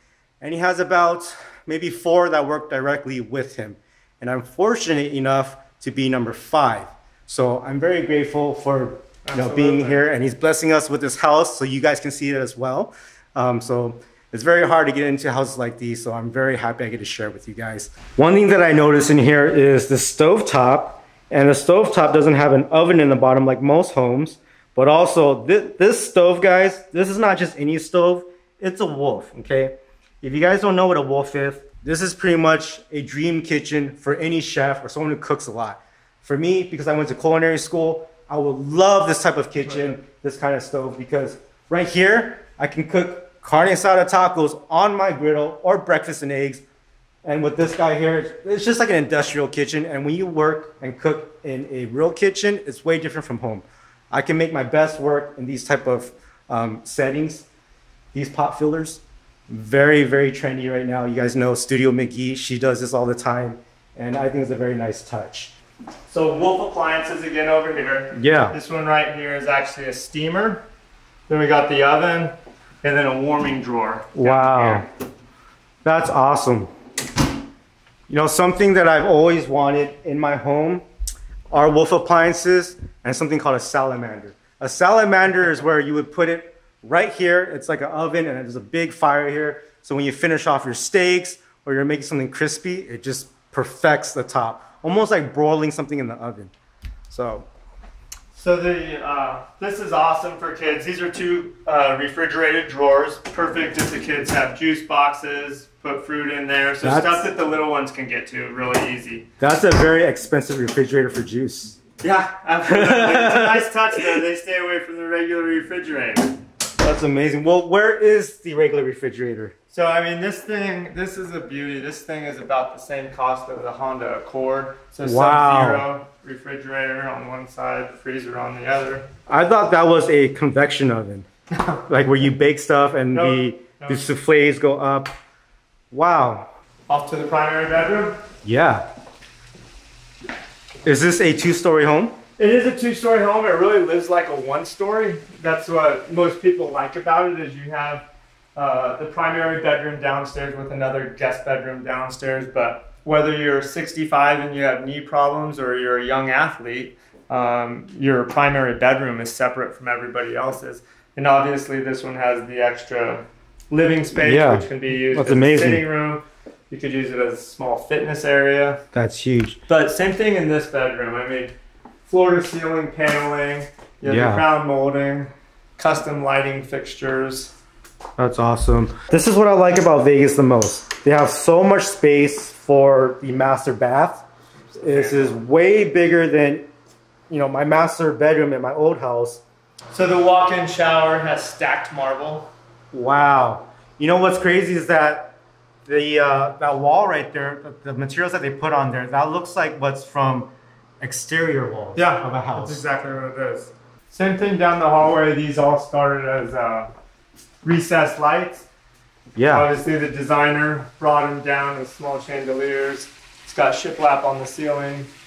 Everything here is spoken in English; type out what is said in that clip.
and he has about maybe four that work directly with him. And I'm fortunate enough to be number five. So I'm very grateful for you know, being here and he's blessing us with this house so you guys can see it as well. Um, so it's very hard to get into houses like these, so I'm very happy I get to share with you guys. One thing that I noticed in here is the stove top, and the stove top doesn't have an oven in the bottom like most homes, but also this, this stove, guys, this is not just any stove, it's a wolf, okay? If you guys don't know what a wolf is, this is pretty much a dream kitchen for any chef or someone who cooks a lot. For me, because I went to culinary school, I would love this type of kitchen, this kind of stove, because right here, I can cook carne asada tacos on my griddle or breakfast and eggs. And with this guy here, it's just like an industrial kitchen. And when you work and cook in a real kitchen, it's way different from home. I can make my best work in these type of um, settings, these pot fillers very, very trendy right now. You guys know Studio McGee. She does this all the time. And I think it's a very nice touch. So Wolf Appliances again over here. Yeah. This one right here is actually a steamer. Then we got the oven and then a warming drawer. Wow. That's awesome. You know, something that I've always wanted in my home are Wolf Appliances and something called a salamander. A salamander is where you would put it right here, it's like an oven and there's a big fire here. So when you finish off your steaks or you're making something crispy, it just perfects the top. Almost like broiling something in the oven. So. So the uh, this is awesome for kids. These are two uh, refrigerated drawers, perfect if the kids have juice boxes, put fruit in there. So that's, stuff that the little ones can get to really easy. That's a very expensive refrigerator for juice. Yeah, absolutely. it's a nice touch though. They stay away from the regular refrigerator. That's amazing. Well, where is the regular refrigerator? So, I mean, this thing, this is a beauty. This thing is about the same cost of the Honda Accord. So, wow. Sub-Zero refrigerator on one side, freezer on the other. I thought that was a convection oven. like where you bake stuff and the, the souffles go up. Wow. Off to the primary bedroom? Yeah. Is this a two-story home? It is a two-story home. It really lives like a one-story. That's what most people like about it is you have uh, the primary bedroom downstairs with another guest bedroom downstairs. But whether you're 65 and you have knee problems or you're a young athlete, um, your primary bedroom is separate from everybody else's. And obviously this one has the extra living space, Yeah. which can be used That's as amazing. a sitting room. You could use it as a small fitness area. That's huge. But same thing in this bedroom. I mean, floor to ceiling paneling, you have Yeah. the crown molding, custom lighting fixtures. That's awesome. This is what I like about Vegas the most. They have so much space for the master bath. This is way bigger than, you know, my master bedroom in my old house. So the walk-in shower has stacked marble. Wow. You know what's crazy is that the uh, that wall right there, the, the materials that they put on there, that looks like what's from exterior walls of a house. That's exactly what it is. Same thing down the hallway. These all started as uh, recessed lights. Yeah. Obviously, the designer brought them down with small chandeliers. It's got shiplap on the ceiling.